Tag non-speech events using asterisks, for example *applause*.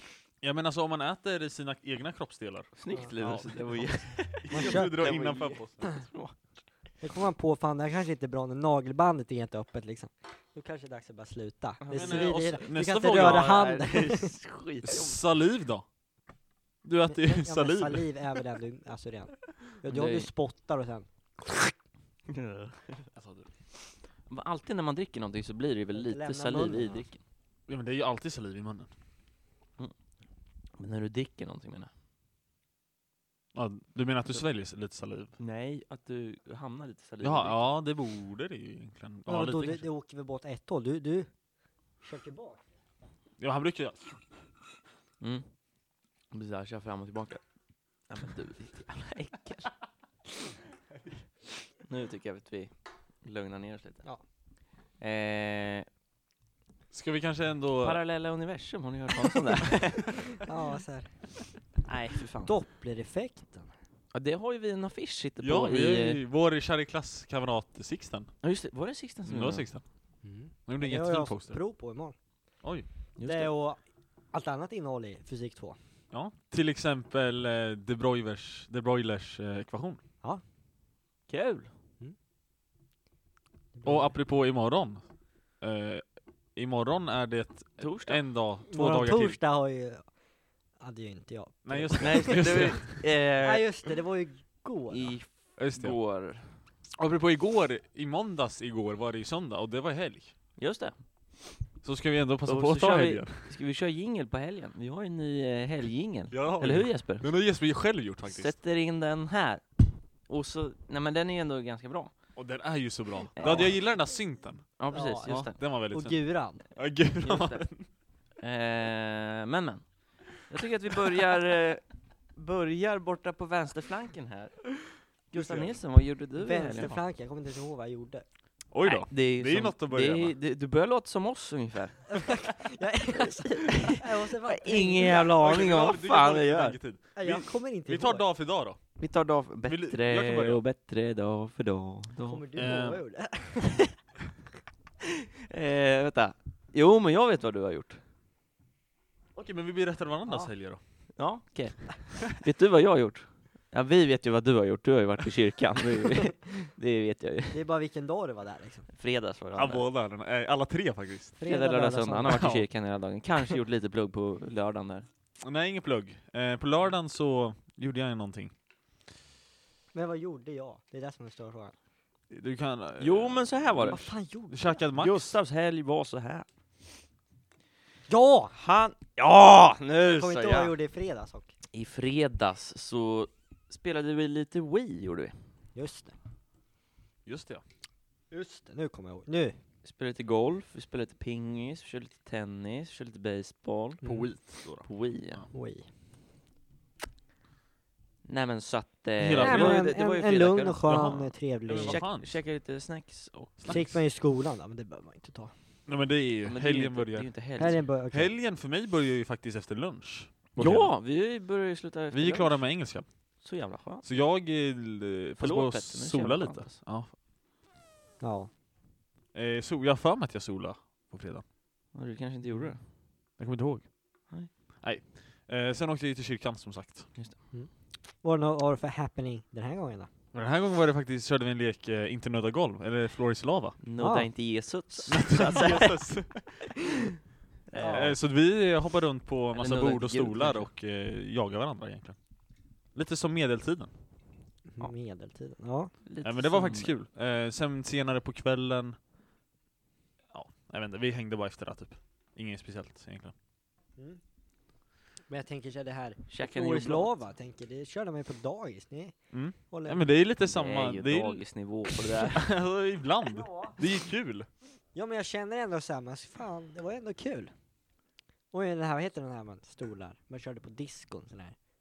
Ja men alltså om man äter sina egna kroppsdelar. Snyggt Ja. Linus, Ja. det *laughs* var ju *laughs* Man Jag kör- trodde det var det var innanför ju- på *laughs* jättebra. Det kommer man på, fan det här kanske inte är bra när nagelbandet är helt öppet liksom. Då kanske det är dags att bara sluta. Det Ja, men, svider eh, och i så- det. Du nästa kan inte fråga röra var- handen. Skitjobbigt. Saliv då? Du äter Ja, ju men saliv. saliv är väl ändå, alltså rent. Ja, du, Nej. du spottar och sen, Alltså, du- Men Alltid när man dricker någonting så blir det väl lite Lämna saliv munnen, alltså. i va? drycken. Ja men det är ju alltid saliv i munnen. Men när du dricker någonting menar jag? Ja, du menar att du sväljer lite saliv? Nej, att du hamnar lite saliv Jaha, ja det borde det ju egentligen. ja, då, Ja, lite det, det kanske. åker väl bort ett håll, du, du kör tillbaka. ja han brukar ju... ja. Mm. Det blir såhär, kör fram och tillbaka. Ja men du, ditt jävla äckel. nu tycker jag att vi lugnar ner oss lite. Ja. Eh, Ska vi kanske ändå... parallella universum, har ni hört talas om *laughs* det? Ja, så här. Nej, för fan. Dopplereffekten. Ja, det har ju vi en affisch sitter på Ja, vi är i... ju vår kära klass kamrat Sixten. Ja just det, var det Sixten som Mm, det var Sixten. Mm. Han gjorde en har jättefin jag poster. prov på imorgon. Oj. Just det det. och allt annat innehåll i fysik 2. Ja, till exempel eh, De Broilers, De Broilers eh, ekvation. Kul! Och apropå imorgon. Eh, imorgon är det Torsdag. en dag, två Imorgon dagar till. Eh, torsdag har ju, hade ju inte jag. Nej just Nej, det. *laughs* Just det. Nej Eh, just det, det var ju igår. I Just det. går. Apropå igår, i måndags igår var det ju söndag och det var helg. Just det. Så ska vi ändå passa Och på så att ta kör vi- helgen. Ska vi köra jingel på helgen? Vi har ju en ny eh, helgjingel. Ja, Eller hur Jesper? Den har Jesper ju själv gjort faktiskt. Sätter in den här. Och så, nej men den är ju ändå ganska bra. Och den är ju så bra. Ja. Ja, jag gillar den där synten. Ja precis, Ja, just ja, det. den var väldigt Och fin. guran. Ja, gud. Just det. Eh, men men. Jag tycker att vi börjar, eh, börjar borta på vänsterflanken här. Gustav det. Nilsson, vad gjorde du i helgen? Vänsterflanken, jag kommer inte ens ihåg vad jag gjorde. *laughs* Oj då. Nej, det är ju Det är ju som- något att börja det är- med. det- Du börjar låta som oss ungefär. Jag, *laughs* jag, måste bara, Ingen jävla aning om Okej, vad du kan ta fan vi lite gör. tanketid. Nej, jag kommer inte Vi tar ihåg. dag för dag då. Vi tar dag för, Vill- jag kan bättre börja. och bättre dag för dag. dag. Kommer du ihåg vad jag Eh. gjorde? *laughs* Eh, vänta. Jo, men jag vet vad du har gjort. Okej, men vi berättar varandras Ja. helger då. Ja, *laughs* okej. vet du vad jag har gjort? Ja, vi vet ju vad du har gjort. Du har ju varit i *laughs* kyrkan. Det- det vet jag ju. Det är bara vilken dag det var där liksom. Fredags var det. Ja, Anna. båda. den- eh, Alla tre faktiskt. Fredag, lördag, söndag. Han har varit i Ja. kyrkan hela dagen. Kanske gjort lite plugg på lördagen där. Nej, ingen plugg. Eh, På lördagen så gjorde jag någonting. Men vad gjorde jag? Det är det som är den stora frågan. Du kan... eh, Jo, men så här var det. Vad fan gjorde Du jag? käkade Max. Gustavs helg var så här. Ja! Han... Ja! Nu Jag kommer sa inte ihåg vad jag jag! gjorde i fredags och. I fredags så spelade vi lite Wii, gjorde vi. Just det. Just det. ja. Just det, nu kommer jag ihåg. Nu! Mm. Vi spelade lite golf, vi spelade lite pingis, vi körde lite tennis, vi körde lite baseball. På Wheat då. då. På Wii, ja. Oj. Nej men så att... Eh, Hela Nej, fredag. det var men ju- en, det var ju en, en fredag lugn kväll. och Jaha. skön, eh, Ja, trevlig... men vad Käk- fan. Käkade lite snacks och... Så gick man ju i skolan då, men det behöver man inte ta. Nej men det är ju, Ja, men det är ju helgen inte- Det är börjar. ju inte helg. Här är en början. okej. Helgen för mig börjar ju faktiskt efter lunch. Ja! Vi börjar ju sluta efter Vi är ju lunch. klara med engelskan. Så jävla skönt. Så jag eh, l- passar på Förlåt, att Petter, men sola jävla lite. skönt. Ja. Ja. Eh, so, jag har för mig att jag sola på fredag. Ja, du kanske inte gjorde det. Jag kommer inte ihåg. Nej. Nej. Eh, sen åkte jag ju till kyrkan som sagt. Vad har- har du för happening den här gången då? Men den här gången var det faktiskt, körde vi en lek, eh, inte nöda golv, eller Floris lava. Nudda Ah. *laughs* inte Jesus. Jesus. *laughs* Eh, Eh, så vi hoppar runt på Eller massa nudda bord och inte Gud, stolar kanske. och eh, jagar varandra egentligen. Lite som medeltiden. Ja. Medeltiden? Ja. lite Nej men det var Eh, som- faktiskt kul. Eh, sen senare på kvällen Jag vet inte, vi hängde bara efter det typ. Inget speciellt egentligen. Mm. Men jag tänker så här, det här, Käkar ni Oreslava, tänker, det körde man ju på dagis, ni Mm. håller Nej men det är lite samma, Samma, det är, det är ju dagisnivå på det där. alltså, *laughs* ibland. Det är ju kul. Ja men jag känner ändå såhär, men alltså, fan det var ändå kul. Och den här, vad heter den här man, stolar? Man körde på diskon sån här.